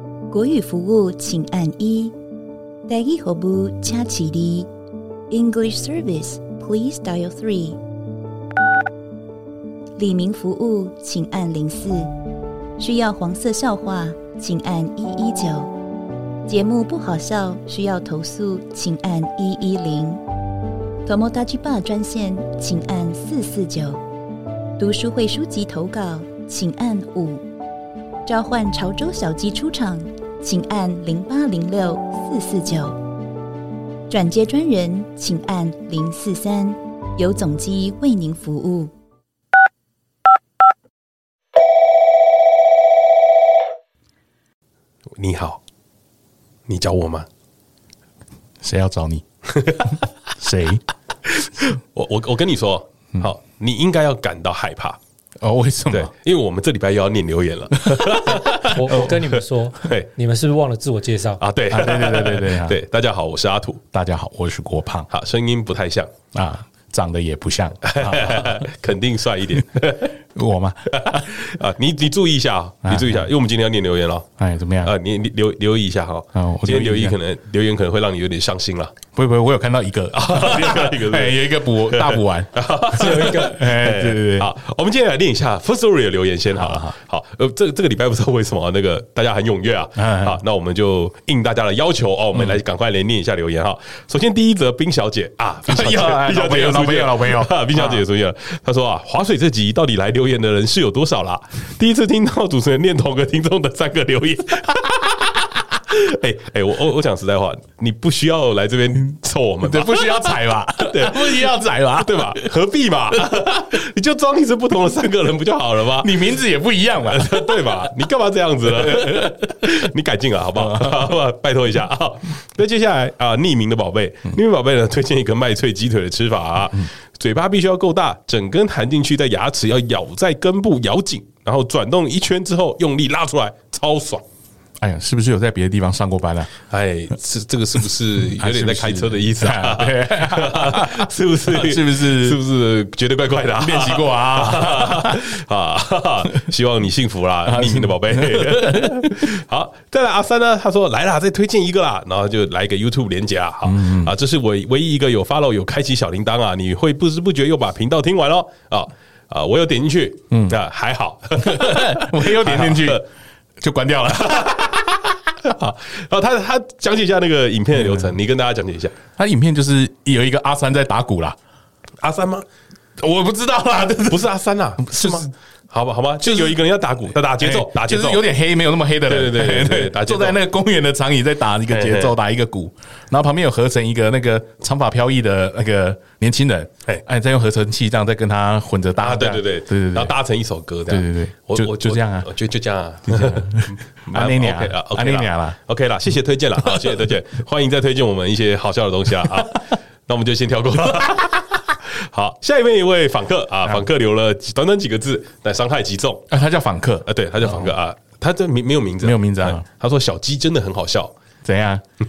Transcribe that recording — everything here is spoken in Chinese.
国语服务请按一，台语服务请起立，English service please dial three。李明服务请按零四，需要黄色笑话请按一一九，节目不好笑需要投诉请按一一零。Tomodachi Bar 专线，请按四四九；读书会书籍投稿，请按五；召唤潮州小鸡出场，请按零八零六四四九；转接专人，请按零四三，由总机为您服务。你好，你找我吗？谁要找你？谁？我我我跟你说，嗯好，你应该要感到害怕，哦，为什对么？，因为我们这礼拜又要念留言 了我我跟你们说对，你们是不是忘了自我介绍？啊，对啊，对对对对对 啊对，大家好，我是阿土，大家好，我是郭胖好，声音不太像，啊，长得也不像、啊 肯定帅一点 我吗？啊，你你注意一下啊，你注意一下，因为我们今天要念留言了。哎，怎么样？啊，你你留留意一下哈啊我，今天留留意一意下可能留言可能会让你有点伤心 了。不会不会，我有看到一个，有看到一个对哎，有一个补大补完，只有一个，哎，对对对，好，我们今天来念一下 First Story 的留言先好了。好呃，这这个礼拜不知道为什么那个大家很踊跃啊，嗯好，那我们就应大家的要求哦，我们来赶快来念一下嗯留言哈。首先第一则冰小姐 啊，冰小姐，又来冰小姐又哎老出朋现友了老朋友老朋 友啊冰小姐也出现了。她说啊，划水这集到底来留言的人是有多少啦？ 第一次听到主持人念同个听众的三个留言。 哎哎，我我我讲实在话，你不需要来这边凑我们吧对，不需要踩吧？对，不需要踩吧？ 对吧？何必嘛？ 你就装你是不同的三个人不就好了吗？ 你名字也不一样嘛。对吧？你干嘛这样 子呢？你改进了好不好？好吧拜托一下啊！那接下来啊，匿名的宝贝，匿名宝贝呢，推荐一个麦脆鸡腿的吃法啊，嘴巴必须要够大，整根含进去，在牙齿要咬在根部咬紧，然后转动一圈之后用力拉出来，超爽。哎呀，是不是有在别的地方上过班啊？哎，是这个是不是有点在开车的意思啊啊是不是啊？嗯是不 是？是不是是不是觉得怪怪 的啊？练习过啊？啊，哈哈希望你幸福啦，匿名的宝 贝。好，再来阿三呢，他说来啦，再推荐一个啦，然后就来一个 YouTube 连接啊，好嗯啊，这是我唯一一个有 follow 有开启小铃铛啊，你会不知不觉又把频道听完哦，啊啊，我有点进去，嗯，啊还好， 我也有点 进去，就关掉了。好，然后他他讲解一下那个影片的流嗯程，你跟大家讲解一下。他影片就是有一个阿三在打鼓啦，阿三吗？我不知道啦，这不是阿三啦，是是吗？好吧，好吧，就有一个人要打鼓，要打节奏哎，打节就奏是有，点黑，没有那么黑的对人，对 对对对打节奏坐在那个公园的长椅在打一个节嘿奏，嘿打一个鼓，然后旁边有合成一个那个长发飘逸的那个年轻人嘿，哎，再用合成器这样再跟他混着搭啊，对这样，对对对对然后对。搭成一首歌这样，对对对我就我就这样啊我觉得就这样啊， 安内俩啊安，OK 内啦俩啦，OK 啦，谢谢推荐了，好，谢谢推 荐，欢迎再推荐我们一些好笑的东西啊，啊，那我们就先跳过 了。好，下一位一位访客啊，访客留了几短短几个字，但伤害极重啊，他叫访客，啊，对，他叫访客啊，他这名没有名字，哦没有名字啊哎，他说小鸡真的很好笑 怎样？